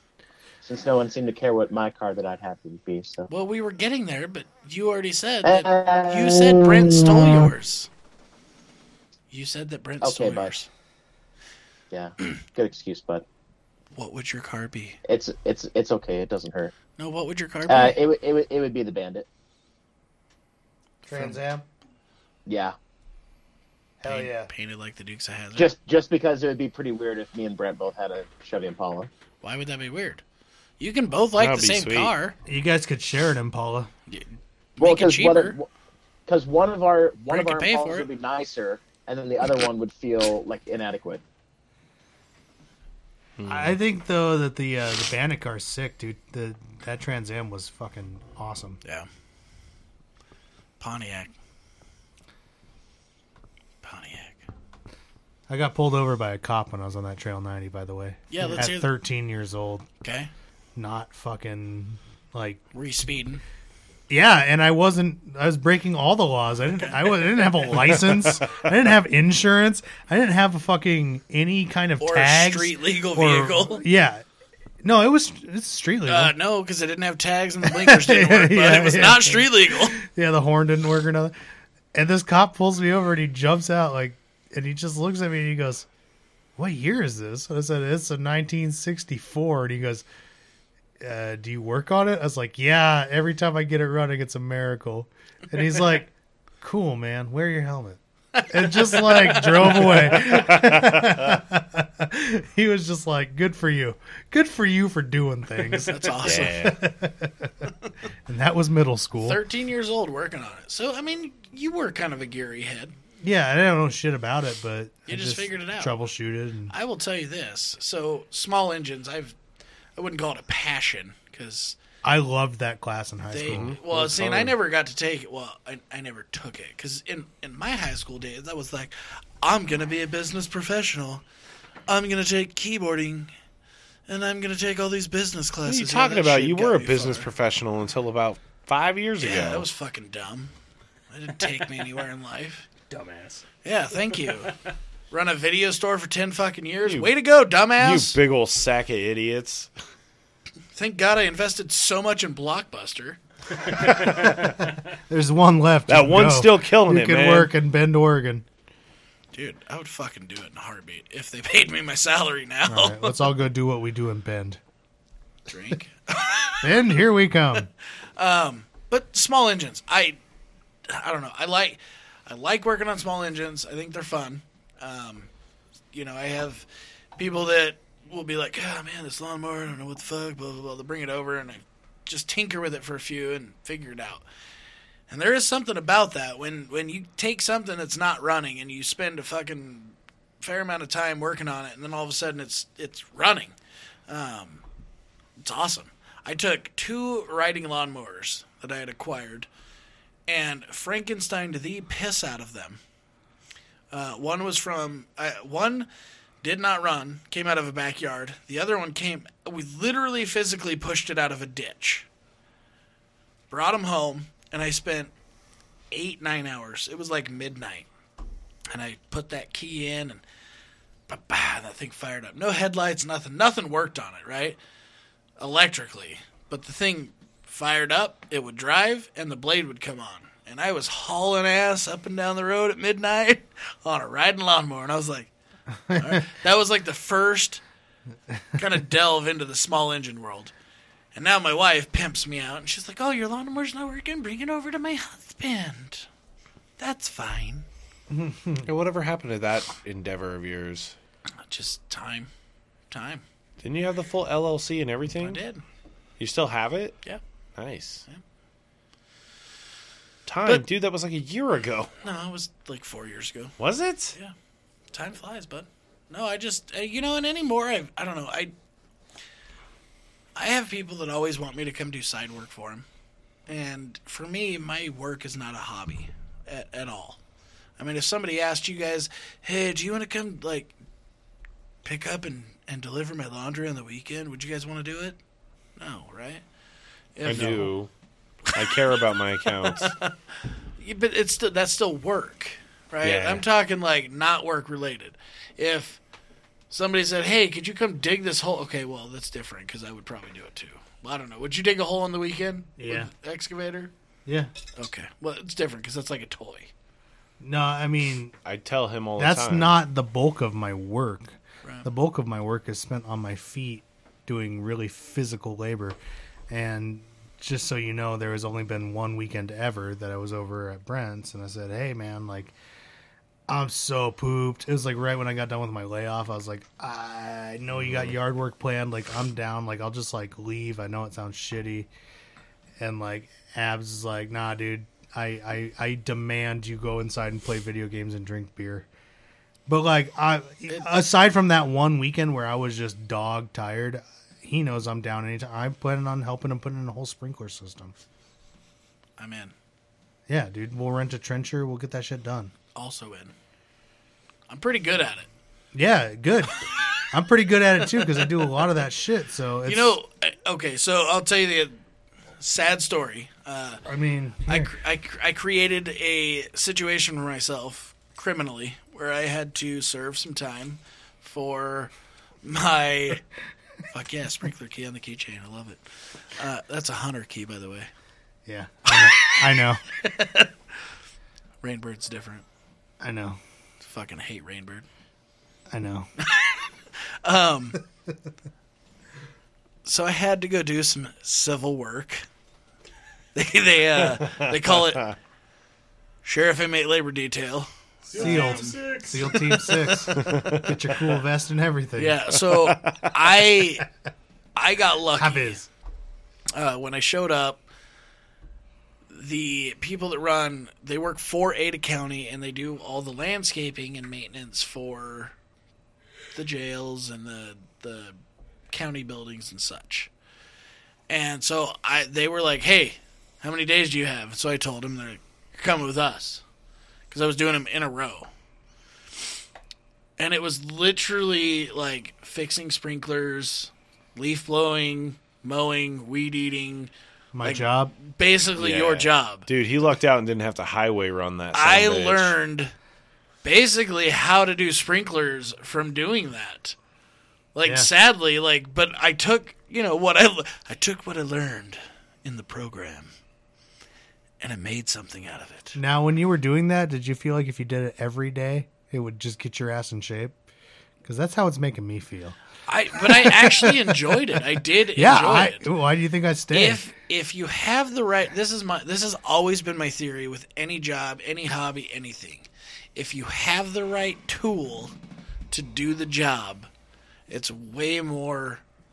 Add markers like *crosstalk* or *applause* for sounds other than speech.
since no one seemed to care what my car that I'd have would be. So Well, we were getting there, but you already said that you said Brent stole yours. You said that Brent Uh, Okay, stole bye. yours. *clears throat* yeah, good excuse, bud. What would your car be? It's it's it's okay. It doesn't hurt. No, what would your car be? Uh, it would- it would it would be the Bandit. Trans Am. Yeah, Hell Oh, Paint- yeah. Painted like the Dukes of Hazard. just just because it would be pretty weird if me and Brent both had a Chevy Impala. Why would that be weird? You can both like That'd the be same sweet. car. You guys could share an Impala. Well, Make it because one cheaper. of because one of our one Brent of could our pay for Impalas it. would be nicer, and then the other *clears throat* one would feel like inadequate. Hmm. I think though that the uh, the Bandit car's sick, dude. The that Trans Am was fucking awesome. Yeah. Pontiac. Pontiac. I got pulled over by a cop when I was on that Trail 90, by the way. Yeah, let's hear th- at 13 years old, Okay. not fucking like Were you speeding? yeah. And I wasn't. I was breaking all the laws. I didn't. I, was, I didn't have a *laughs* license. I didn't have insurance. I didn't have a fucking any kind of Or tags a street legal or- vehicle? *laughs* Yeah. No, it was it's street legal. Uh, no, because it didn't have tags and the blinkers *laughs* didn't work, but Yeah, it was yeah. not street legal. yeah, the horn didn't work or nothing. And this cop pulls me over and he jumps out like, and he just looks at me and he goes, "What year is this?" And I said, "It's a 1964." And he goes, uh, "Do you work on it?" I was like, "Yeah, every time I get it running, it's a miracle." And he's like, *laughs* "Cool, man. Wear your helmet." And just like drove away. *laughs* he was just like, "Good for you. Good for you for doing things." That's awesome. Yeah. And that was middle school. 13 years old working on it. So, I mean, you were kind of a geary head. Yeah, I don't know shit about it, but You I just figured it out. troubleshooted. And, I will tell you this. So, small engines, I've, I wouldn't call it a passion because I loved that class in high They, school. Well, see, and I fun. never got to take it. Well, I, I never took it because in, in my high school days, I was like, I'm going to be a business professional. I'm going to take keyboarding and I'm going to take all these business What classes. are you Yeah, talking that about? shit You got were a me business far. professional until about five years ago. Yeah, that was fucking dumb. That didn't take me anywhere in life. Dumbass. Yeah, thank you. Run a video store for 10 fucking years. You- Way to go, you dumbass. big old sack of idiots. Thank God I invested so much in Blockbuster. There's one left. That You can one's go. still killing you it, can man. work in Bend, Oregon. Dude, I would fucking do it in a heartbeat if they paid me my salary now. All right, let's all go do what we do in Bend. Drink. And here we come. *laughs* but small engines i i don't know i like i like working on small engines i think they're fun um you know i have people that will be like oh man this lawnmower i don't know what the fuck blah blah blah they bring it over and i just tinker with it for a few and figure it out and there is something about that when when you take something that's not running and you spend a fucking fair amount of time working on it and then all of a sudden it's it's running it's awesome. I took two riding lawnmowers that I had acquired and Frankenstein the piss out of them. Uh, one was from uh, one did not run, came out of a backyard. The other one came. We literally physically pushed it out of a ditch. Brought him home, and I spent eight nine hours. It was like midnight, and I put that key in, and bah, bah, that thing fired up. No headlights, nothing. Nothing worked on it, right? electrically, but the thing fired up, it would drive, and the blade would come on. And I was hauling ass up and down the road at midnight *laughs* on a riding lawnmower, and I was like, all right. that was like the first kind of delve into the small engine world. And now my wife pimps me out, and she's like, "Oh, your lawnmower's not working. Bring it over to my husband. That's fine. Hey, whatever happened to that endeavor of yours? Just time, time. Didn't you have the full LLC and everything? I did. You still have it? Yeah. Nice. Time, But- dude, that was like a year ago. *laughs* No, it was like four years ago. Was it? time flies, bud. No, I just uh, you know, and anymore, I I don't know. I I have people that always want me to come do side work for them, and for me, my work is not a hobby at, at all. I mean, if somebody asked you guys, "Hey, do you want to come like pick up and and deliver my laundry on the weekend?" Would you guys want to do it? No, right? I If- do. I care about my accounts. Yeah, but it's still that's still work, right? Yeah. I'm talking like not work related. If somebody said, "Hey, could you come dig this hole?" Okay, well that's different because I would probably do it too. Well, I don't know. Would you dig a hole on the weekend? Yeah. With the excavator. Yeah. Okay. Well, it's different because that's like a toy. No, I mean I tell him all the that's time. not the bulk of my work. Right. The bulk of my work is spent on my feet doing really physical labor. And just so you know, there has only been one weekend ever that I was over at Brent's and I said, Hey man, like I'm so pooped. It was like right when I got done with my layoff, I was like, I know you Mm. got yard work planned, like I'm down, like I'll just like leave. I know it sounds shitty. And like abs is like, nah dude, I, I, I demand you go inside and play video games and drink beer. But like I aside from that one weekend where I was just dog tired, he knows I'm down anytime. I'm planning on helping him put in a whole sprinkler system. I'm in. Yeah, dude, we'll rent a trencher, we'll get that shit done. Also in. I'm pretty good at it. Yeah, good. *laughs* I'm pretty good at it too because I do a lot of that shit. So it's, You know, I- okay, so I'll tell you the sad story. Uh, I mean, I, here. cr- I, cr- I created a situation for myself criminally where I had to serve some time for my. Fuck yeah, sprinkler key on the keychain. I love it. Uh, that's a hunter key, by the way. yeah, I know, Rainbird's different. I know, Fucking hate Rainbird. I know. so I had to go do some civil work. *laughs* They they uh, they call it sheriff inmate labor detail. Sealed, sealed team *laughs* six. Get your cool vest and everything. Yeah, so I I got have lucky his. uh, when I showed up. The people that run they work for Ada County and they do all the landscaping and maintenance for the jails and the the county buildings and such. And so I they were like, "Hey, how many days do you have?" So I told them, "They're like, You're coming with us," because I was doing them in a row. And it was literally like fixing sprinklers, leaf blowing, mowing, weed eating, My like- job. basically your Yeah. job. Dude, he lucked out and didn't have to highway run that. son I of a bitch. learned basically how to do sprinklers from doing that. Like Yeah. sadly, like but I took, you know, what I I took what I learned in the program and I made something out of it. Now, when you were doing that, did you feel like if you did it every day, it would just get your ass in shape? Because that's how it's making me feel. I but I *laughs* actually enjoyed it. I did Yeah. enjoy I, it. why do you think I stayed? if if you have the right this is my this has always been my theory with any job any hobby anything if you have the right tool to do the job it's way more